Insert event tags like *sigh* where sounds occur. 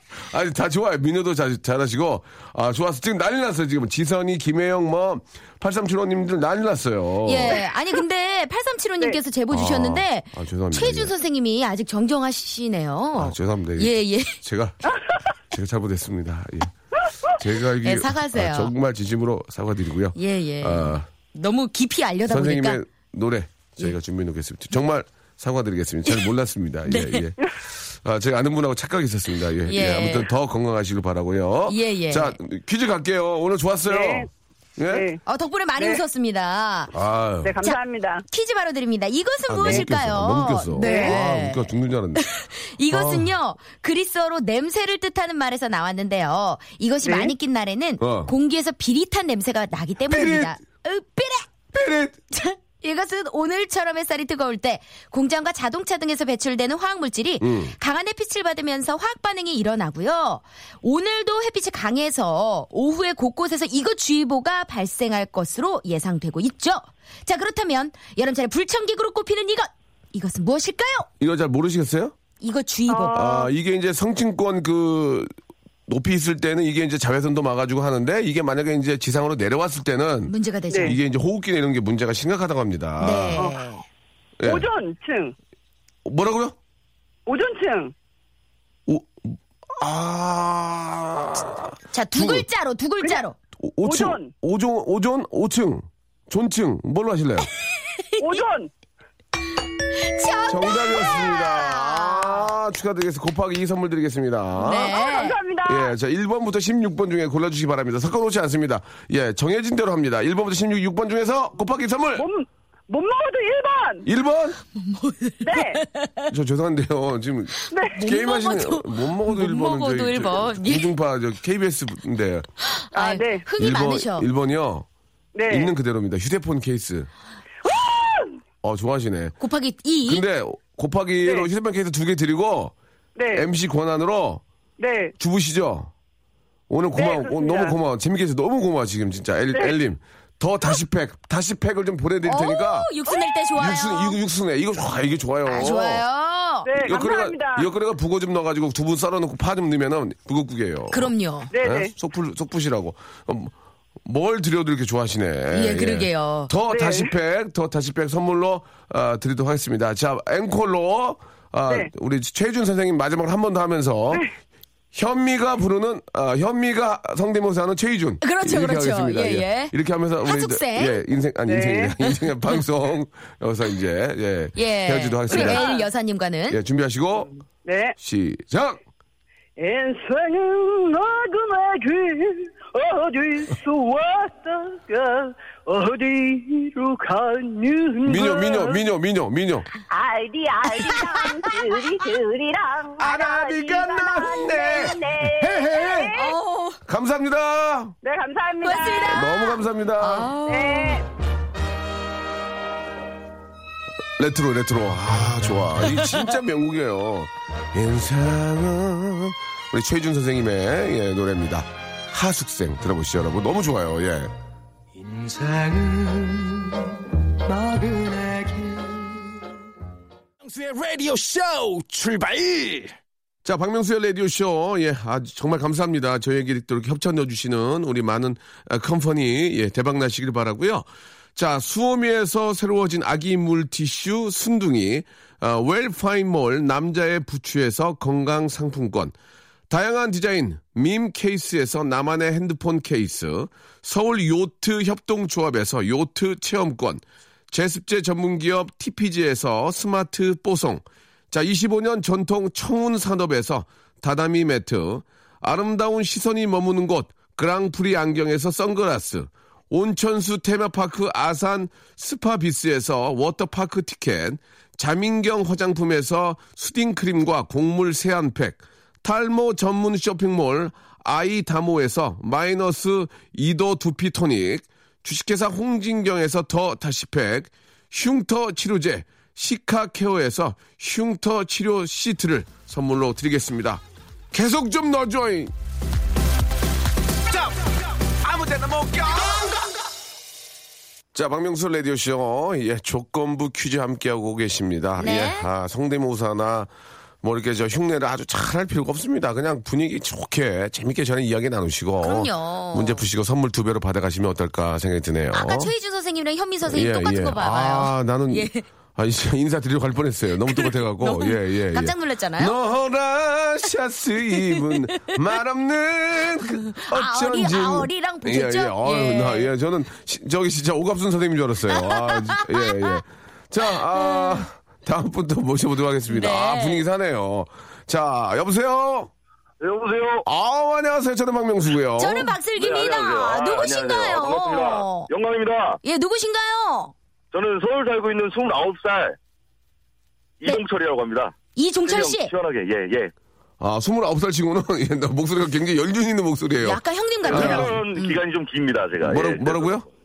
아니 다 좋아요. 민호도 잘, 잘하시고 아 좋았어. 지금 난리 났어요. 지금 지선이, 김혜영, 뭐 8375님들 난리 났어요. 예. 아니, 근데 8375님께서 제보 주셨는데, 아, 죄송합니다. 최준 예. 선생님이 아직 정정하시네요. 아 죄송합니다. 이게 예, 예. 제가 제가 잘못했습니다. 예. 제가 이게 예, 사과하세요. 아, 정말 진심으로 사과드리고요. 예, 예. 아, 너무 깊이 알려다 선생님의 보니까. 예. 노래 저희가 준비해 놓겠습니다. 정말 사과드리겠습니다. 잘 *laughs* 몰랐습니다. 예, 예. 아, 제가 아는 분하고 착각이 있었습니다. 예, 예. 네. 예. 아무튼 더 건강하시길 바라고요. 예, 예. 자, 퀴즈 갈게요. 오늘 좋았어요. 네. 예? 네. 어, 덕분에 많이 네. 웃었습니다. 아유. 네, 감사합니다. 퀴즈 바로 드립니다. 이것은 아, 무엇일까요? 너무 웃겼어. 너무 웃겼어. 네. 아, 웃겨 죽는 줄 알았네. 이것은요, 그리스어로 냄새를 뜻하는 말에서 나왔는데요. 이것이 많이 낀 날에는 어. 공기에서 비릿한 냄새가 나기 때문입니다. 으, 비릿! *laughs* 삐릿! 이것은 오늘처럼 햇살이 뜨거울 때 공장과 자동차 등에서 배출되는 화학물질이 강한 햇빛을 받으면서 화학반응이 일어나고요. 오늘도 햇빛이 강해서 오후에 곳곳에서 이것주의보가 발생할 것으로 예상되고 있죠. 자, 그렇다면 여름철에 불청객으로 꼽히는 이것! 이것은 무엇일까요? 이거 잘 모르시겠어요? 이거 주의보. 아, 이게 이제 성층권 그 높이 있을 때는 이게 이제 자외선도 막아주고 하는데 이게 만약에 이제 지상으로 내려왔을 때는 문제가 되죠. 네. 이게 이제 호흡기 내는 게 문제가 심각하다고 합니다. 네. 예. 오존층, 뭐라고요? 오존층. 오, 아, 자, 두 두- 글자로, 두 글자로. 오- 오층, 오존, 오존, 오층, 존층, 뭘로 *laughs* 하실래요? 오존! 참. 정답이었습니다. 아, 축하드리겠습니다. 곱하기 2 선물 드리겠습니다. 네. 감사합니다. 예, 자, 1번부터 16번 중에 골라주시기 바랍니다. 섞어놓지 않습니다. 예, 정해진 대로 합니다. 1번부터 16, 6번 중에서 곱하기 선물! 몸, 몸 음, 먹어도 1번! 1번! 네! *laughs* 저 죄송한데요. 지금 네. 게임 하시는, 먹어도- 못 먹어도 못 1번은. 먹어도 일 번. 예. 공중파, 저 KBS인데. 아, 아유, 네. 흥이 많으셔. 1번이요. 네. 있는 그대로입니다. 휴대폰 케이스. 어, 좋아하시네. 곱하기 2. 근데 곱하기로 네. 휴대폰 케이스 두 개 드리고 네. MC 권한으로 네. 주부시죠. 오늘 고마워. 그렇습니다. 오늘 너무 고마워. 재밌게 해서 너무 고마워 지금 진짜 엘, 엘님. 더 다시 팩, 다시 팩을 좀 보내드릴 테니까 오, 육수 낼 때 좋아요. 육수, 이거 육수네. 이거 좋아, 이게 좋아요. 아, 좋아요. 네, 이거 끓여가- 감사합니다. 이거 끓여가 북어 좀 넣어가지고 두부 썰어놓고 파 좀 넣으면은 북어국이에요. 그럼요. 네, 예? 네. 속풀 속푸시라고. 음, 뭘 드려도 이렇게 좋아하시네. 예, 그러게요. 더 네. 다시 팩, 더 다시 팩 선물로 아, 드리도록 하겠습니다. 자, 앵콜로 아, 네. 우리 최준 선생님 마지막으로 한 번 더 하면서 현미가 부르는 아, 현미가 성대모사는 최희준. 그렇죠, 이렇게 그렇죠. 하겠습니다. 예, 예. 이렇게 하면서 우리 하숙생. 예, 인생 아니 네. *laughs* 인생이 인생 방송 여기서 이제 예, 예. 헤어지도록 우리 하겠습니다. 엘 여사님과는 예, 준비하시고 네. 시작. 인생은 나그네길 어디서 왔다가 어디로 갔는가 미녀, 미녀, 미녀, 미녀, 미녀. 알디 *laughs* 알디랑 그리 그리랑 아라비가 났네. 헤헤. 어, 감사합니다. 네 감사합니다 고맙습니다. 아. 너무 감사합니다. 네. 레트로, 레트로. 아, 좋아. 이 진짜 명곡이에요. 인생은 우리 최준 선생님의 예, 노래입니다. 하숙생 들어보시죠, 여러분. 너무 좋아요. 예. 인생은 나그네길 수의 라디오 쇼 출발 자, 박명수의 라디오쇼. 예, 아, 정말 감사합니다. 저희에게 또 이렇게 협찬해주시는 우리 많은 아, 컴퍼니, 예, 대박나시길 바라고요 자, 수오미에서 새로워진 아기 물티슈 순둥이, 아, 웰파인몰 남자의 부추에서 건강상품권, 다양한 디자인, 밈 케이스에서 나만의 핸드폰 케이스, 서울 요트 협동조합에서 요트 체험권, 제습제 전문기업 TPG에서 스마트 뽀송, 자 25년 전통 청운 산업에서 다다미 매트, 아름다운 시선이 머무는 곳 그랑프리 안경에서 선글라스, 온천수 테마파크 아산 스파비스에서 워터파크 티켓, 자민경 화장품에서 수딩크림과 곡물 세안팩, 탈모 전문 쇼핑몰 아이다모에서 마이너스 2도 두피 토닉, 주식회사 홍진경에서 더 다시팩, 흉터 치료제 시카케어에서 흉터 치료 시트를 선물로 드리겠습니다. 계속 좀 넣어줘잉. 아무데나 못가 자, 박명수 라디오쇼, 예, 조건부 퀴즈 함께하고 계십니다. 네. 예, 아, 성대모사나, 뭐, 이렇게 저 흉내를 아주 잘 할 필요가 없습니다. 그냥 분위기 좋게, 재밌게 저는 이야기 나누시고. 그럼요. 문제 푸시고 선물 두 배로 받아가시면 어떨까 생각이 드네요. 예, 아까 최희준 선생님이랑 현미 선생님 똑같은 거 봐봐요. 아, 나는. 예. 아, 이제 인사드리러 갈 뻔했어요. 너무 똑같아가고. *laughs* 너무 예, 예, 예. 깜짝 놀랐잖아요. 노라 샤스 *laughs* 입은 말 없는 그 어쩐지. 아오리, 아오리랑 보셨죠? 예, 예. 아유, 예. 나, 예. 저는 시- 저기 진짜 오갑순 선생님인 줄 알았어요. 아, 지- 예, 예. 자, 아, 다음 분 또 모셔보도록 하겠습니다. 네. 아, 분위기 사네요. 자, 여보세요? 네, 여보세요. 아 안녕하세요. 저는 박명수고요 저는 네, 박슬기입니다. 아, 누구신가요? 아, 반갑습니다. 영광입니다. 예, 누구신가요? 저는 서울 살고 있는 29살 이동철이라고 합니다. 이종철 씨. 시원하게 예 예. 아, 29살 친구는 *laughs* 예, 나 목소리가 굉장히 연륜 있는 목소리예요 약간 형님 같아요. 훈련 기간이 좀 깁니다 제가. 뭐라, 예. 뭐라고요?